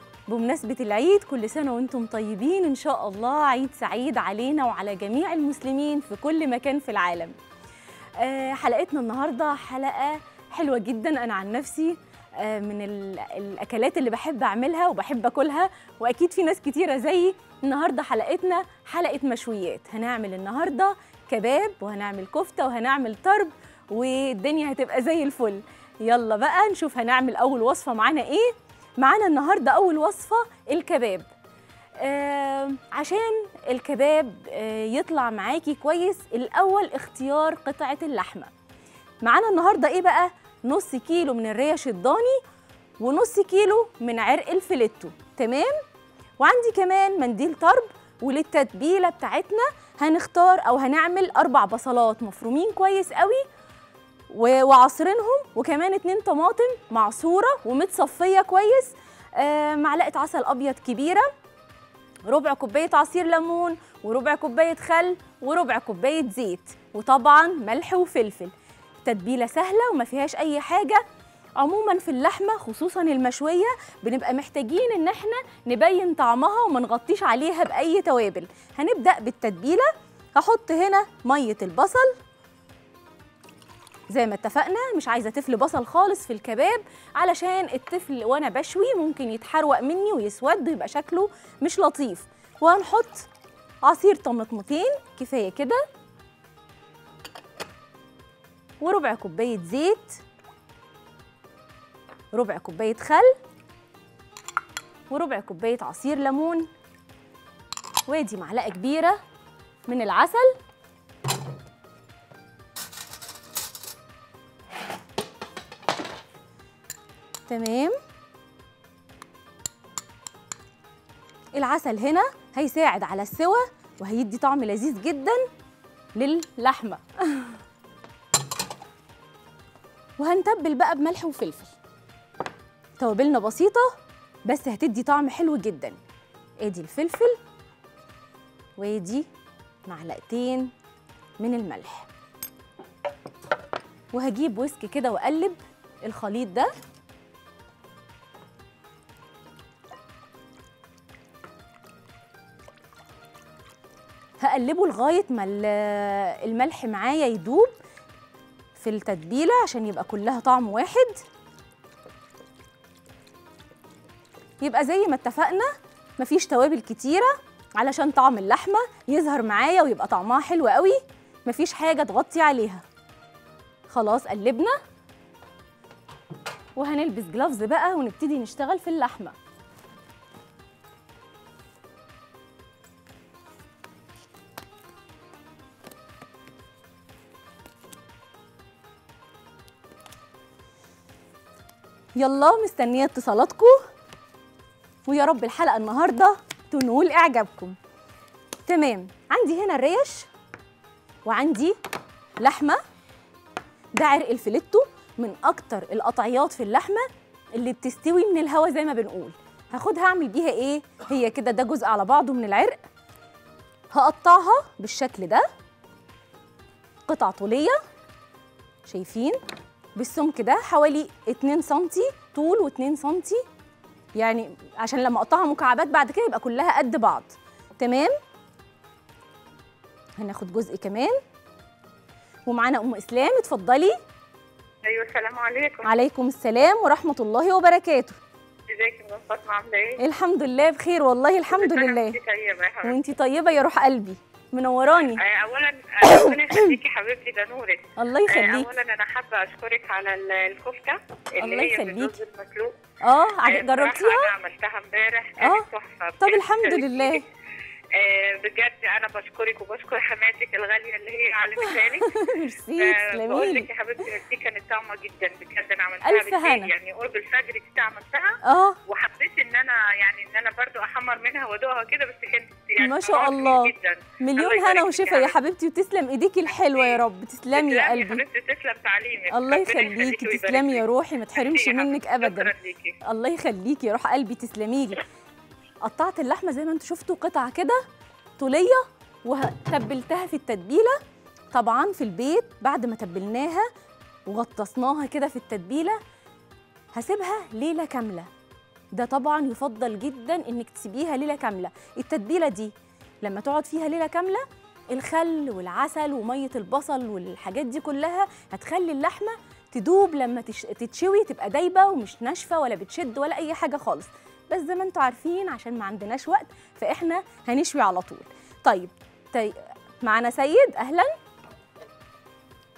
بمناسبة العيد كل سنة وأنتم طيبين. إن شاء الله عيد سعيد علينا وعلى جميع المسلمين في كل مكان في العالم. آه، حلقتنا النهاردة حلقة حلوة جدا. أنا عن نفسي آه، من ال- الأكلات اللي بحب أعملها وبحب أكلها. وأكيد في ناس كتيرة زيي. النهاردة حلقتنا حلقة مشويات. هنعمل النهاردة كباب وهنعمل كفتة وهنعمل طرب والدنيا هتبقى زي الفل. يلا بقى نشوف هنعمل أول وصفة معانا إيه. معانا النهاردة أول وصفة الكباب. آه عشان الكباب آه يطلع معاكي كويس الأول اختيار قطعة اللحمة. معانا النهاردة إيه بقى؟ نص كيلو من الريش الضاني ونص كيلو من عرق الفليتو تمام؟ وعندي كمان منديل طرب وللتتبيلة بتاعتنا هنختار أو هنعمل أربع بصلات مفرومين كويس قوي وعصرينهم وكمان اتنين طماطم معصورة ومتصفية كويس آه معلقة عسل أبيض كبيرة ربع كوباية عصير ليمون وربع كوباية خل وربع كوباية زيت وطبعا ملح وفلفل. تتبيلة سهلة وما فيهاش أي حاجة. عموما في اللحمة خصوصا المشوية بنبقى محتاجين إن إحنا نبين طعمها وما نغطيش عليها بأي توابل. هنبدأ بالتتبيلة. هحط هنا مية البصل. زي ما اتفقنا مش عايزة تفل بصل خالص في الكباب. علشان التفل وأنا بشوي ممكن يتحروق مني ويسود ويبقى شكله مش لطيف. وهنحط عصير طماطمتين كفاية كده. وربع كوباية زيت. ربع كوباية خل وربع كوباية عصير ليمون. وادي معلقة كبيرة من العسل. تمام. العسل هنا هيساعد على السوى وهيدي طعم لذيذ جدا للحمة. وهنتبل بقى بملح وفلفل. توابلنا بسيطة بس هتدي طعم حلو جدا. ادي الفلفل وادي معلقتين من الملح. وهجيب ويسك كده وأقلب الخليط ده. هقلبه لغاية ما ال- الملح معايا يدوب في التتبيلة عشان يبقى كلها طعم واحد. يبقى زي ما اتفقنا مفيش توابل كتيرة علشان طعم اللحمة يظهر معايا ويبقى طعمها حلو قوي مفيش حاجة تغطي عليها. خلاص قلبنا. وهنلبس جلافز بقى ونبتدي نشتغل في اللحمة. يلا مستنية اتصالاتكم ويا رب الحلقة النهارده تنول إعجابكم. تمام. عندي هنا الريش وعندي لحمة. ده عرق الفليتو من أكتر القطعيات في اللحمة اللي بتستوي من الهوا زي ما بنقول. هاخدها اعمل بيها إيه؟ هي كده ده جزء على بعضه من العرق. هقطعها بالشكل ده. قطع طولية. شايفين؟ بالسمك ده حوالي 2 سم طول و2 سم يعني عشان لما اقطعها مكعبات بعد كده يبقى كلها قد بعض. تمام؟ هناخد جزء كمان. ومعانا أم إسلام اتفضلي. أيوه السلام عليكم. عليكم السلام ورحمة الله وبركاته. إزيك يا فاطمه عاملة إيه؟ الحمد لله بخير والله الحمد لله. وانتي طيبة يا روح قلبي. منوراني. آه، اولا آه، ربنا يخليكي حبيبتي ده نورك. الله آه، يخليك اولا أنا حابة أشكرك على ال- الكفتة اللي الله هي يخليكي. آه آه، جربتيها؟ أنا عملتها امبارح. آه. كانت تحفة. طب. الحمد لله. آه، بجد أنا بشكرك وبشكر حماتك الغالية اللي هي علمتها لي. ميرسي بقول تسلمي لك يا حبيبتي دي كانت طعمة جدا بجد أنا عملتها بالليل،. يعني قرب الفجر كده عملتها. آه. وحبيت إن أنا يعني إن أنا برضو أحمر منها وأدوقها كده بس كانت يعني ما شاء الله. جدا. مليون هنا وشفا يا حبيبتي. وتسلم إيديكي الحلوة يا رب. تسلمي يا قلبي. حبيبتي تسلم تعليمك. الله يخليكي تسلمي يا. روحي ما تحرمش منك. ابدا. الله يخليكي يا روح قلبي تسلمي لي. قطعت اللحمة زي ما أنتوا شفتوا قطع كده طولية وتبلتها في التتبيلة. طبعا في البيت بعد ما تبلناها وغطسناها كده في التتبيلة هسيبها ليلة كاملة. ده طبعا يفضل جدا إنك تسيبيها ليلة كاملة. التتبيلة دي لما تقعد فيها ليلة كاملة الخل والعسل ومية البصل والحاجات دي كلها هتخلي اللحمة تدوب لما تش... تتشوي تبقى دايبة ومش ناشفة ولا بتشد ولا أي حاجة خالص. بس زي ما أنتوا عارفين عشان ما عندناش وقت فإحنا هنشوي على طول. طيب طيب معانا سيد؟ أهلا؟